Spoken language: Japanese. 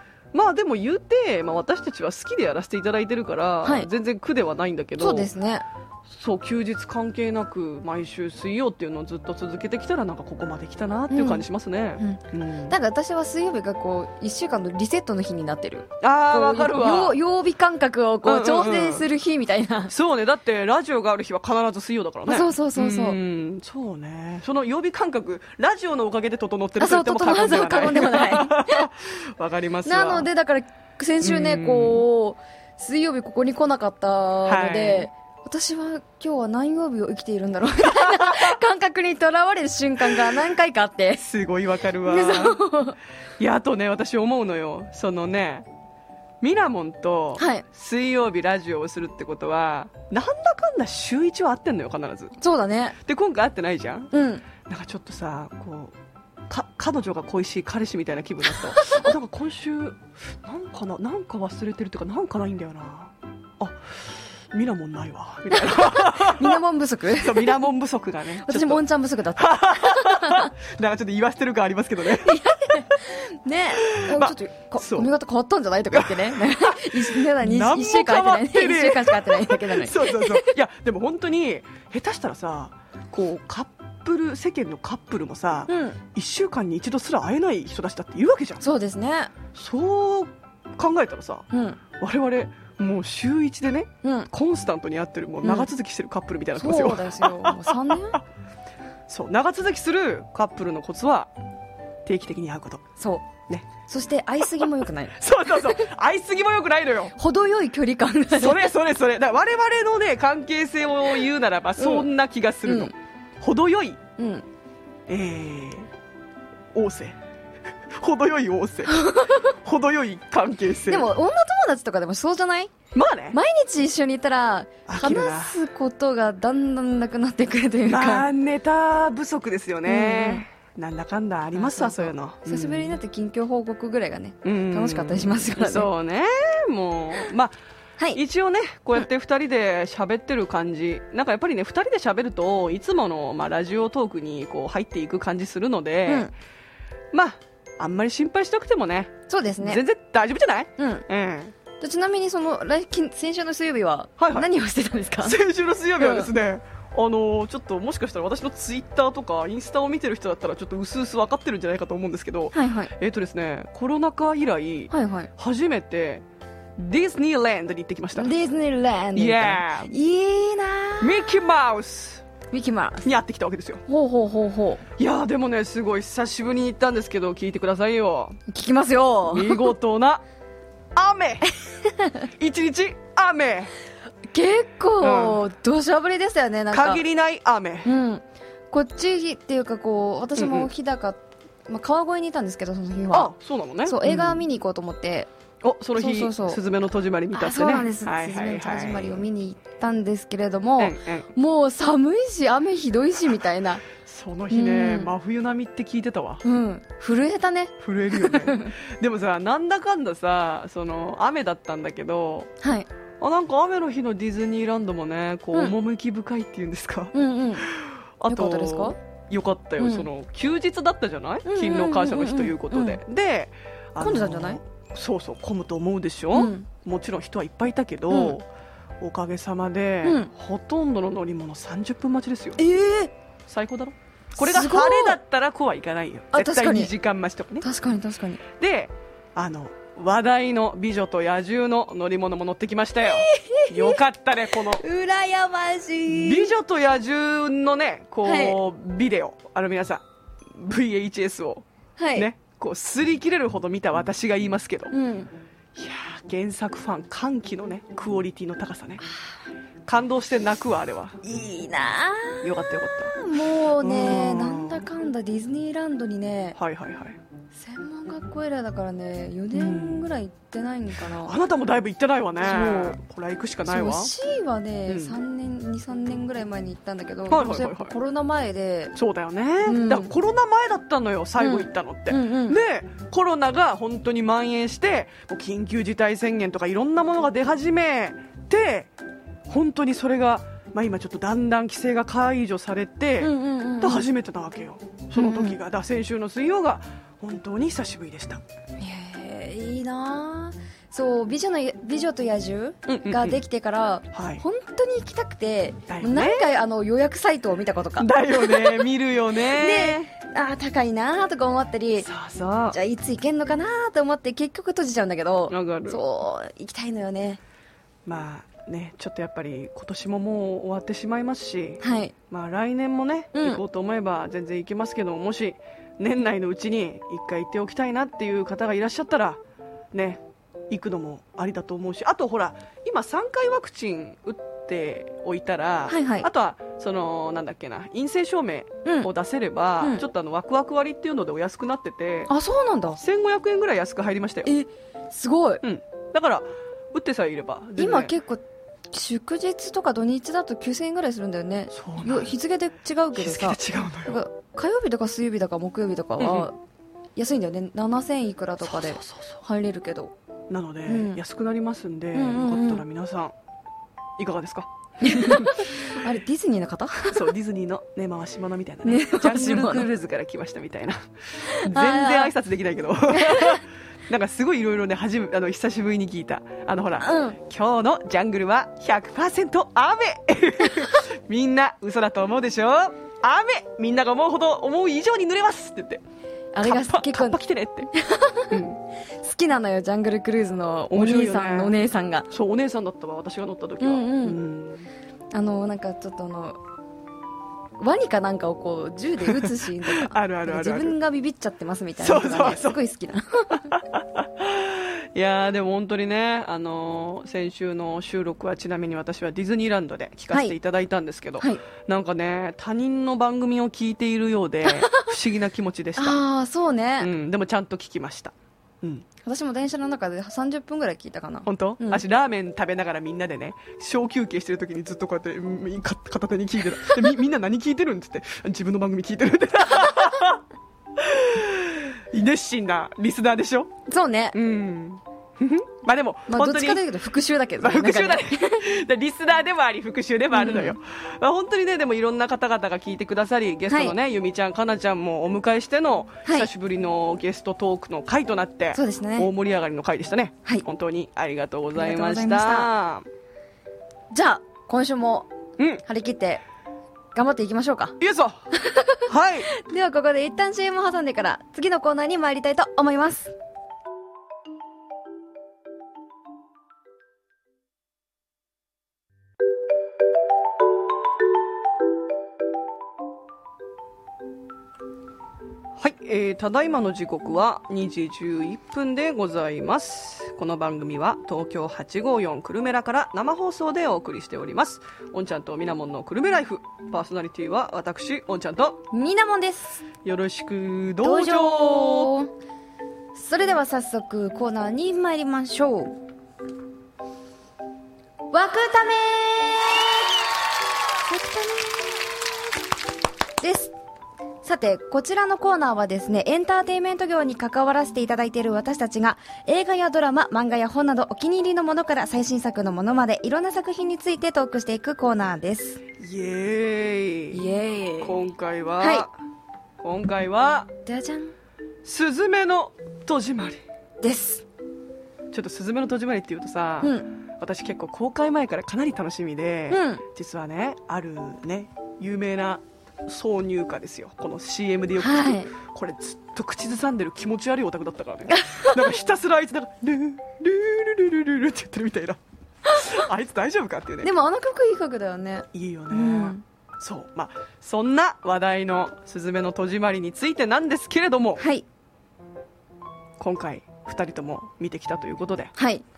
まあでも言うて、まあ、私たちは好きでやらせていただいてるから、はい全然苦ではないんだけどそうですね。そう休日関係なく毎週水曜っていうのをずっと続けてきたらなんかここまで来たなっていう感じしますね、うんなんか私は水曜日がこう、一週間のリセットの日になってる。ああこうわかるわ曜曜日感覚をこうんううんうん調整する日みたいな。そうねだってラジオがある日は必ず水曜だからねあそうそうそうそうんそうねその曜日感覚ラジオのおかげで整ってるあ、と言そってもう、ととま過言ずでは過言ではないない。 わかりますわなので、だから、先週うね、んこう、水曜日ここに来なかったのはでい、私は今日は何曜日を生きているんだろうみたいな 感覚にとらわれる瞬間が何回かあって。すごいわかるわ そういやあとね私思うのよそのねミラモンとはい水曜日ラジオをするってことは、なんだかんだ週1は会ってんのよ必ずそうだね。で今回会ってないじゃんうん。なんかちょっとさこうか彼女が恋しい彼氏みたいな気分だった あなんか今週なんかななんか忘れてるっていうかなんかないんだよなあミラモンないわみたいな みんなもん 不足そうミラモン不足がね私もおんちゃん不足だ った。なんかちょっと言わせてる感ありますけどねねえ、まあちょっとそうか髪型変わったんじゃないとか言ってね 一まだに何も一週間空いてな変わってねえい一週間しか会ってないだけ なの にそうそうそういやでも本当に下手したらさこうカップル世間のカップルもさ、うん一1週間に一度すら会えない人たちだって言うわけじゃんそうですねそう考えたらさうん我々もう週1でねうんコンスタントに会ってるもう長続きしてるカップルみたいになってますよ、そうですよもう3年そう長続きするカップルのコツは定期的に会うこと そうねそして会いすぎも良くないそうそうそう会いすぎもよくないの よ程よい距離感がねそれそれそれだから我々のね関係性を言うならばそんな気がするの、うん程よいうんえー、旺盛 程よい旺盛 程よい関係性でも女友達とかでもそうじゃないまあね毎日一緒にいたら飽きるな話すことがだんだんなくなってくるというまかあネタ不足ですよね、なんだかんだありますわそういうの久しぶりになって近況報告ぐらいがねうん楽しかったりしますからねそうねもうまあはい一応ねこうやって2人で喋ってる感じ、なんかやっぱりね2人で喋るといつもの、まあ、ラジオトークにこう入っていく感じするので、うんまああんまり心配しなくてもねそうですね全然大丈夫じゃないうんうんでちなみにその来近先週の水曜日ははいはい何をしてたんですか、先週の水曜日はですね、あのーちょっともしかしたら私のツイッターとかインスタを見てる人だったらちょっと薄々分かってるんじゃないかと思うんですけど、はいはいえっ、とですねコロナ禍以来はいはい初めてディズニーランドに行ってきましたディズニーランドイみたいなエーイいいなミッキーマウスミキマウスにやってきたわけですよほうほうほうほいやーでもねすごい久しぶりに行ったんですけど聞いてください よう聞きますよ見事な 雨一日雨結構土砂降りでしたよねなんか限りない雨うん、こっちっていうかこう私うんうもん日高、まあ、川越にいたんですけどその日あはそうなのねそう映画見に行こうと思って、おその日そうそうそうスズメの戸締まり見たってあねそうなんです「すずはいはいはめいの戸締まり」を見に行ったんですけれども、うんうんもう寒いし雨ひどいしみたいな、その日ね、うん真冬並みって聞いてたわうん、震えたね震えるよね でもさなんだかんださその雨だったんだけどはいあなんか雨の日のディズニーランドもねこう、うん趣深いっていうんですかうんうんあよかったですかよかったよ、うんその休日だったじゃないうんうんうんうん勤労感謝の日ということで、であの混んでたんじゃないそうそう混むと思うでしょ、うんもちろん人はいっぱいいたけど、うんおかげさまで、うんほとんどの乗り物30分待ちですよえー、最高だろこれがす晴ごいれだったらこうはいかないよあ絶対確かに2時間待ちとかね確かに確かにであの話題の「美女と野獣」の乗り物も乗ってきましたよ、よかったねこの羨ましい美女と野獣のね、こう、はビデオ、あの皆さん、VHS をはい、ね、こう、擦り切れるほど見た私が言いますけど、いうん、やー原作ファン歓喜のね、クオリティの高さね。感動して泣くわ、あれは。いいなよかったよかっあもうねうんなんだかんだディズニーランドにねた。はいはいはい。専門学校以来だからね4年ぐらい行ってないのかな、あなたもだいぶ行ってないわねそう。これは行くしかないわ。そう C はね、うん三年23年ぐらい前に行ったんだけど、はいはいはいはいやっぱコロナ前で、そうだよね。うんだからコロナ前だったのよ、最後行ったのって。うんうんでコロナが本当に蔓延してもう緊急事態宣言とかいろんなものが出始めて本当にそれが、まあ、今ちょっとだんだん規制が解除されて、うんうんうん、で初めてなわけよその時が、だから先週の水曜が本当に久しぶりでした、へえいいなあそう美女の美女と野う獣んうんうんができてから、はい、本当に行きたくて、だよねもう何回あの予約サイトを見たことかだよね見るよでねあー高いなあとか思ったりそうそうじゃあいつ行けんのかなあと思って結局閉じちゃうんだけどわかるそう行きたいのよねまあねちょっとやっぱり今年ももう終わってしまいますしはいまあ、来年もね、うん行こうと思えば全然行けますけどももし年内のうちに一回行っておきたいなっていう方がいらっしゃったらね行くのもありだと思うしあとほら今3回ワクチン打っておいたら、はいはいあとはそのなんだっけな陰性証明うんを出せれば、うんちょっとあのワクワク割っていうのでお安くなってて、あそうなんだ1500円ぐらい安く入りましたよ、えすごいうん、だから打ってさえいれば全然今結構祝日とか土日だと9000円ぐらいするんだよねそうなのよよ日付で違うけ日ど付さで違うのよなんか火曜日とか水曜日だか木曜日とかは安いんだよね7000いくらとかでそうそうそうそう入れるけどなので、うん安くなりますんで、うんうんうんよかったら皆さんいかがですか あれディズニーの方そうディズニーの、ね、回し物みたいなねジねャング回しル物クルーズから来ましたみ たいな全然挨拶できないけど なんかすごいいろいろね初めあの久しぶりに聞いたあのほら、うん今日のジャングルは100%雨 みんな嘘だと思うでしょ雨みんなが思うほど思う以上に濡れますって言ってあれがカッパ結カッ構パ好来てねって きなのよジャングルクルーズのお面白いよね兄さんのお姉さんがそうお姉さんだったわ私が乗った時は、うんうんんあのなんかちょっとあのワニかなんかをこう銃で撃つシーンと かあるあるあるある自分がビビっちゃってますみたいなのがそねうそうそうすごい好きないやーでも本当にね、あのー先週の収録はちなみに私はディズニーランドで聞かせていただいたんですけど、はいなんかね他人の番組を聞いているよ うで不思議な気持ちでした、ああそうね、うん、でもちゃんと聞きました、うん、私も電車の中で30分ぐらい聞いたかな本当、うん私ラーメン食べながらみんなでね小休憩してる時にずっとこうやって、うんか片手に聞いてたでみみ んな何聞いてるんって言って自分の番組聞いて るって熱心なリスナーでしょそうねうんまあでも、まあ、ど本っ当ちにかというと復讐だけど、まあ、復習だ中ね ででリスナーでもあり復習でもあるのよ、まあ、本当にねでもいろんな方々が聞いてくださりゲストのね、ゆみちゃんかなちゃんもお迎えしての、はい久しぶりのゲストトークの回となってそうですね大盛り上がりの回でしたね、はい本当にありがとうございまあしりがとたじゃあ今週もうん張り切って頑張っていきましょうかイエス はいではここで一旦 CM を挟んでから次のコーナーに参りたいと思いますはい、えーただいまの時刻は2時11分でございますこの番組は東京854久留米らから生放送でお送りしておりますおんちゃんとみなもんの久留米ライフパーソナリティは私おんちゃんとみなもんですよろしくど登うぞ場それでは早速コーナーに参りましょう枠ためですさて、こちらのコーナーはですね、エンターテインメント業に関わらせていただいている私たちが、映画やドラマ、漫画や本などお気に入りのものから最新作のものまで、いろんな作品についてトークしていくコーナーです。イエーイイエーイ。今回は、は今回はじゃじゃん。 「すずめの戸締まりです。」ちょっと「すずめの戸締まり」っていうとさ、うん。私結構公開前からかなり楽しみで、うん。実はねあるね有名な挿入歌ですよこの CM でよく聞く、はいこれずっと口ずさんでる気持ち悪いオタクだったからね なんかひたすらあいつなんか「ルールールルルルル」って言ってるみたいな あいつ大丈夫かっていうねでもあの曲いい曲だよね。いいよね、うんそうまあそんな話題の「すずめの戸締まり」についてなんですけれどもはい。今回2人とも見てきたということではい。